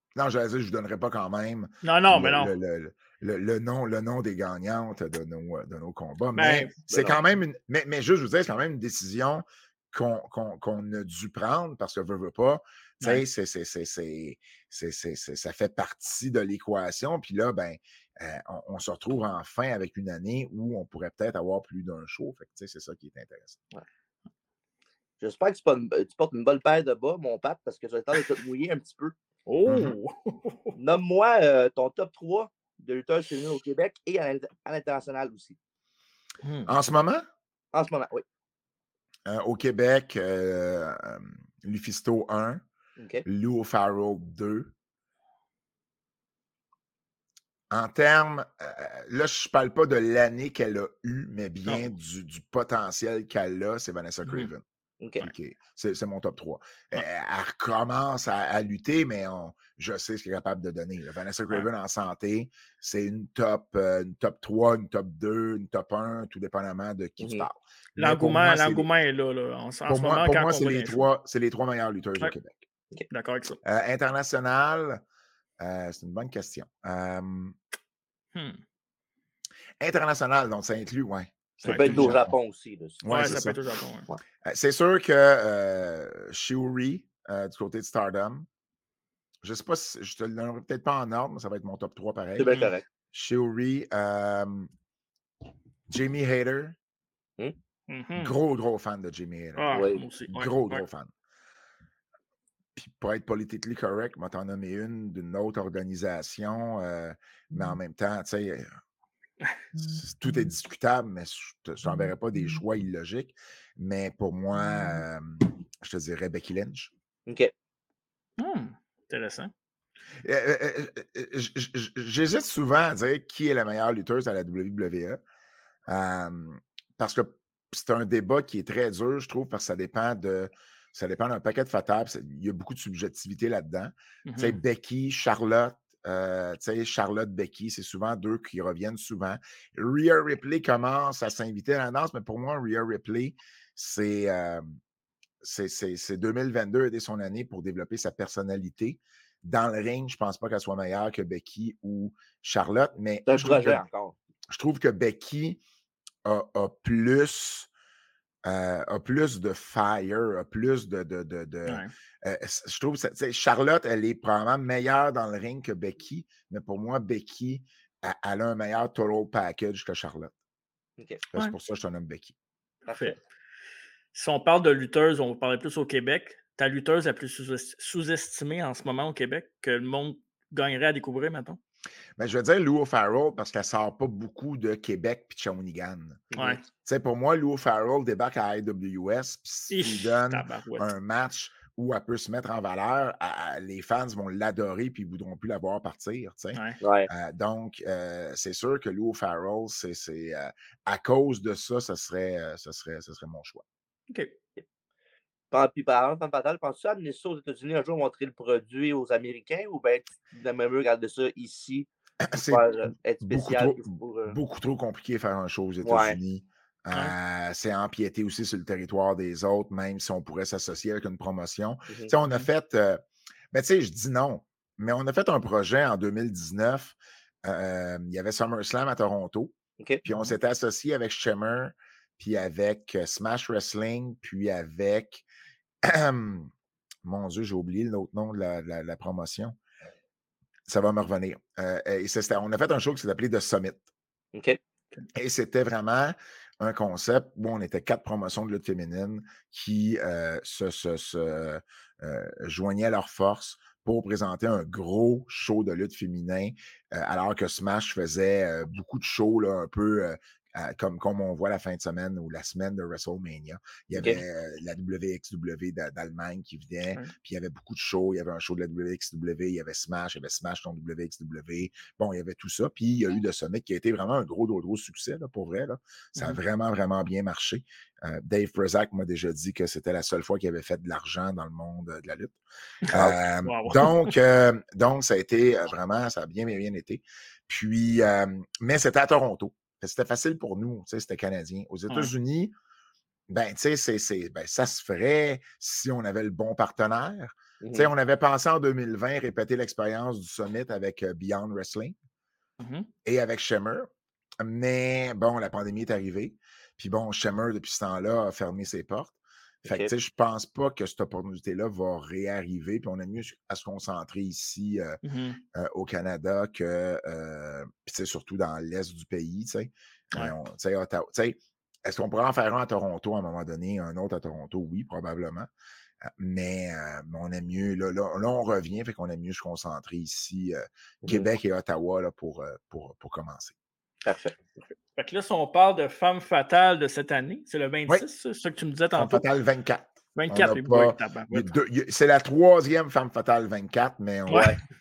Non, je je ne donnerai pas quand même. Non, non, mais non. Le, nom, le nom des gagnantes de nos, de nos combats. mais ben, c'est quand même une. Mais, mais juste, je vous dis, c'est quand même une décision qu'on a dû prendre parce que veut, veut pas. Tu sais, ça fait partie de l'équation. Puis là, ben, euh, on, se retrouve enfin avec une année où on pourrait peut-être avoir plus d'un show. C'est ça qui est intéressant. J'espère que tu portes, une, bonne paire de bas, mon pape, parce que tu as le temps de te mouiller un petit peu. Oh! Nomme-moi euh, ton top 3 de lutteurs féminins au Québec et à l'international aussi. Hmm. En ce moment? En ce moment, oui. Euh, au Québec, euh, Lufisto 1, Lou Farrell 2. En termes, là, je ne parle pas de l'année qu'elle a eue, mais bien du, potentiel qu'elle a, c'est Vanessa mm-hmm. Craven. C'est mon top 3. Elle, recommence à, lutter, mais je sais ce qu'elle est capable de donner. Vanessa Craven en santé, c'est une top, euh, une top 3, une top 2, une top 1, tout dépendamment de qui tu mmh parles. L'engouement est là. là. En, pour moi, c'est les, trois, les trois meilleures lutteuses au Québec. D'accord avec ça. Euh, international, euh, c'est une bonne question. Hmm. International, donc ça inclut, ouais. Ça peut être au Japon aussi. Oui, ça, peut être au Japon. Euh, c'est sûr que euh, Shiori, euh, du côté de Stardom, je ne sais pas si je te le donnerai peut-être pas en ordre, mais ça va être mon top 3 pareil. C'est bien correct. Shiori, Jamie Hader. Hmm? Mm-hmm. Gros, gros fan de Jamie Hader. Ah, oui. aussi. Gros, gros fan. Puis pour être politiquement correct, moi, t'en nommer une d'une autre organisation, mais en mm. même temps, tu sais, tout est discutable, mais je ne t'enverrai pas des mmh. choix illogiques. Mais pour moi, mmh. je te dirais Becky Lynch. OK. Mmh, intéressant. J'hésite souvent à dire qui est la meilleure lutteuse à la WWE. parce que c'est un débat qui est très dur, je trouve, parce que ça dépend de. Ça dépend d'un paquet de facteurs. Il y a beaucoup de subjectivité là-dedans. Tu sais. Becky, Charlotte, euh, Charlotte Becky, c'est souvent deux qui reviennent souvent. Rhea Ripley commence à s'inviter à la danse, mais pour moi, Rhea Ripley, c'est euh, 2022 et son année pour développer sa personnalité. Dans le ring, je ne pense pas qu'elle soit meilleure que Becky ou Charlotte, mais je trouve, que, encore. je trouve que Becky a, plus. Euh, a plus de fire, a plus de. de, de, euh, je trouve que Charlotte, elle est probablement meilleure dans le ring que Becky, mais pour moi, Becky, elle, a un meilleur total package que Charlotte. C'est pour ça que je te nomme Becky. Parfait. Si on parle de lutteuse, on va parler plus au Québec. Ta lutteuse la plus sous-estimée en ce moment au Québec que le monde gagnerait à découvrir maintenant? Ben, je veux dire Lou Farrell parce qu'elle sort pas beaucoup de Québec puis de Shawinigan. Ouais. pour moi, Lou Farrell débarque à IWS puis s'il donne un match où elle peut se mettre en valeur, les fans vont l'adorer puis ils ne voudront plus la voir partir. Ouais. Euh, donc, euh, c'est sûr que Lou Farrell, c'est, euh, à cause de ça, ce serait, ce serait, ce serait mon choix. OK. Puis par exemple, Fatal, penses-tu amener ça aux États-Unis un jour, montrer le produit aux Américains ou bien tu même regarder ça ici c'est euh, être spécial euh? beaucoup, trop, compliqué de faire un show aux États-Unis. Euh, c'est empiéter aussi sur le territoire des autres, même si on pourrait s'associer avec une promotion. Mmh on a mmh fait, mais ben, tu sais, je dis non, mais on a fait un projet en 2019. il y avait SummerSlam à Toronto. Puis on mmh s'était associé avec Shimmer, puis avec Smash Wrestling, puis avec. Mon Dieu, j'ai oublié l'autre nom de la, promotion. Ça va me revenir. et on a fait un show qui s'est appelé The Summit. Et c'était vraiment un concept où on était quatre promotions de lutte féminine qui se, joignaient à leurs forces pour présenter un gros show de lutte féminin, alors que Smash faisait beaucoup de shows là, un peu comme, comme on voit la fin de semaine ou la semaine de WrestleMania. Il y avait la WXW d'Allemagne qui venait, puis il y avait beaucoup de shows. Il y avait un show de la WXW, il y avait Smash, il y avait Smash dans WXW. Bon, il y avait tout ça. Puis il y a eu de Summit qui a été vraiment un gros, gros, gros succès, là, pour vrai. Là. Ça a mmh vraiment, vraiment bien marché. Dave Prezak m'a déjà dit que c'était la seule fois qu'il avait fait de l'argent dans le monde de la lutte. Ah, donc, donc, ça a été vraiment, ça a bien, bien, bien été. Puis, mais c'était à Toronto. C'était facile pour nous, c'était canadien. Aux États-Unis, ben, tu sais, ben, ça se ferait si on avait le bon partenaire. Tu sais, mmh On avait pensé en 2020 répéter l'expérience du Summit avec Beyond Wrestling mmh et avec Shimmer. Mais bon, la pandémie est arrivée. Puis bon, Shimmer, depuis ce temps-là, a fermé ses portes. Fait que, tu sais, je pense pas que cette opportunité-là va réarriver. Puis on est mieux à se concentrer ici euh, mmh euh, au Canada que, euh, surtout dans l'est du pays, tu sais. Est-ce qu'on pourrait en faire un à Toronto à un moment donné, un autre à Toronto? Oui, probablement. Mais, on est mieux, là, là, on revient, fait qu'on est mieux se concentrer ici, mmh Québec et Ottawa, là, pour, pour, pour commencer. Parfait. Fait que là, si on parle de Femme Fatale de cette année, c'est le 26, c'est ça que tu me disais tantôt? Femme Fatale 24. 24, c'est la troisième Femme Fatale 24, mais